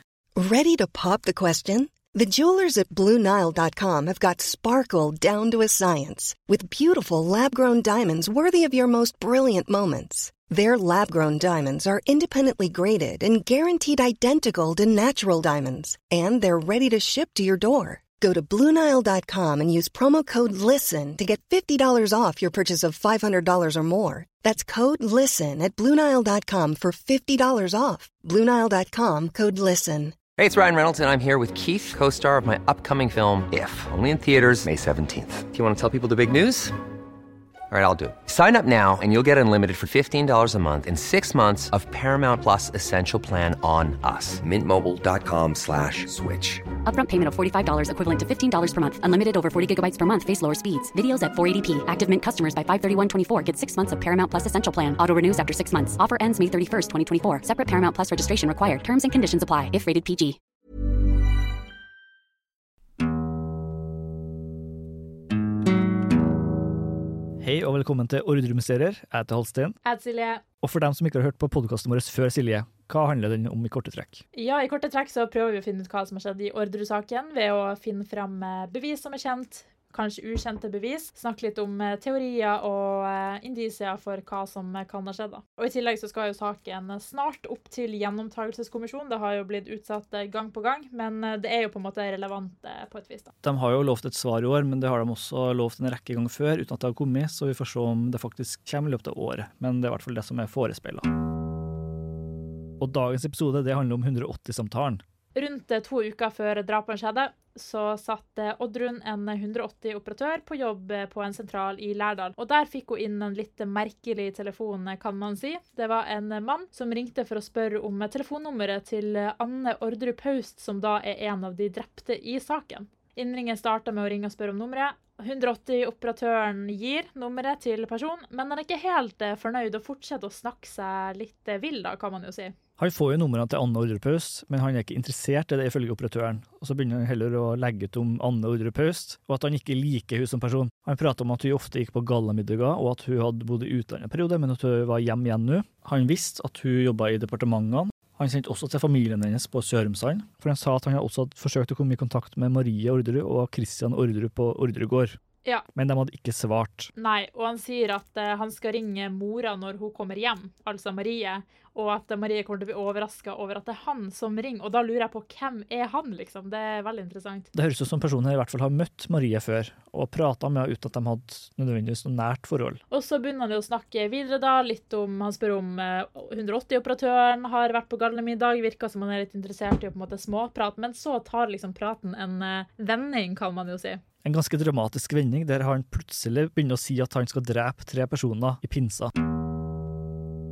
Ready to pop the question? The jewelers at BlueNile.com have got sparkle down to a science with beautiful lab grown diamonds worthy of your most brilliant moments. Their lab grown diamonds are independently graded and guaranteed identical to natural diamonds, and they're ready to ship to your door. Go to BlueNile.com and use promo code LISTEN to get $50 off your purchase of $500 or more. That's code LISTEN at BlueNile.com for $50 off. BlueNile.com code LISTEN. Hey, it's Ryan Reynolds, and I'm here with Keith, co star of my upcoming film, If, only in theaters, May 17th. Do you want to tell people the big news? All right, I'll do it. Sign up now and you'll get unlimited for $15 a month in six months of Paramount Plus Essential Plan on us. Mintmobile.com slash switch. Upfront payment of $45 equivalent to $15 per month. Unlimited over 40 gigabytes per month. Face lower speeds. Videos at 480p. Active Mint customers by 531.24 get six months of Paramount Plus Essential Plan. Auto renews after six months. Offer ends May 31st, 2024. Separate Paramount Plus registration required. Terms and conditions apply if rated PG. Hei og velkommen til Ordremysterier. Jeg heter Halsten. Jeg heter Silje. Og for dem som ikke har hørt på podkasten vår før, Silje, hva handler den om i korte trekk? Ja, I korte trekk så prøver vi å finne ut hva som har skjedd i Orderud-saken, ved å finne fram eh, bevis som er kjent, kanskje ukjente bevis. Snakke litt om eh, teorier og eh, indisier for hva som eh, kan ha skjedd. Og I tillegg så skal jo saken snart opp til Gjennomtagelseskommisjonen. Det har jo blitt utsatt gang på gang, men det er jo på en måte relevant på et vis. da. De har jo lovt et svar i år, men det har de også lovt en rekke ganger før uten at det har kommet, så vi får se om det faktisk kommer i løpet av året. Men det er i hvert fall det som er forespeila. Og dagens episode det handler om 180-samtalen. Rundt to uker før drapene skjedde, så satt eh, Oddrun, en 180-operatør, på jobb eh, på en sentral i Lærdal. Og der fikk hun inn en litt merkelig telefon, eh, kan man si. Det var en mann som ringte for å spørre om telefonnummeret til Anne Orderud Paust, som da er en av de drepte i saken. Innringen starta med å ringe og spørre om nummeret. 180-operatøren gir nummeret til personen, men han er ikke helt fornøyd og fortsetter å snakke seg litt vill, da, kan man jo si. Han får jo numrene til Anne Ordre Paust, men han er ikke interessert i det ifølge operatøren. Og så begynner han heller å legge ut om Anne Ordre Paust, og at han ikke liker hun som person. Han prater om at hun ofte gikk på gallamiddager, og at hun hadde bodd i utlandet en periode, men at hun var hjemme igjen nå. Han visste at hun jobba i departementene. Han sendte også til familien hennes på Sørumsand, for han sa at han også hadde forsøkt å komme i kontakt med Marie Orderud og Christian Orderud på Orderud gård, Ja, men de hadde ikke svart. Nei, og han sier at uh, han skal ringe mora når hun kommer hjem, altså Marie, og at eh, Marie kommer til å bli overraska over at det er han som ringer. Og da lurer jeg på hvem er han, liksom? Det er veldig interessant. Det høres ut som personen i hvert fall har møtt Marie før, og prata med henne uten at de hadde nødvendigvis noe nært forhold. Og så begynner han jo å snakke videre, da, litt om Han spør om uh, 180-operatøren har vært på gallemiddag, virker som han er litt interessert i å på en måte småprate, men så tar liksom praten en uh, vending, kan man jo si. En ganske dramatisk vending der han plutselig begynner å si at han skal drepe tre personer i pinsa.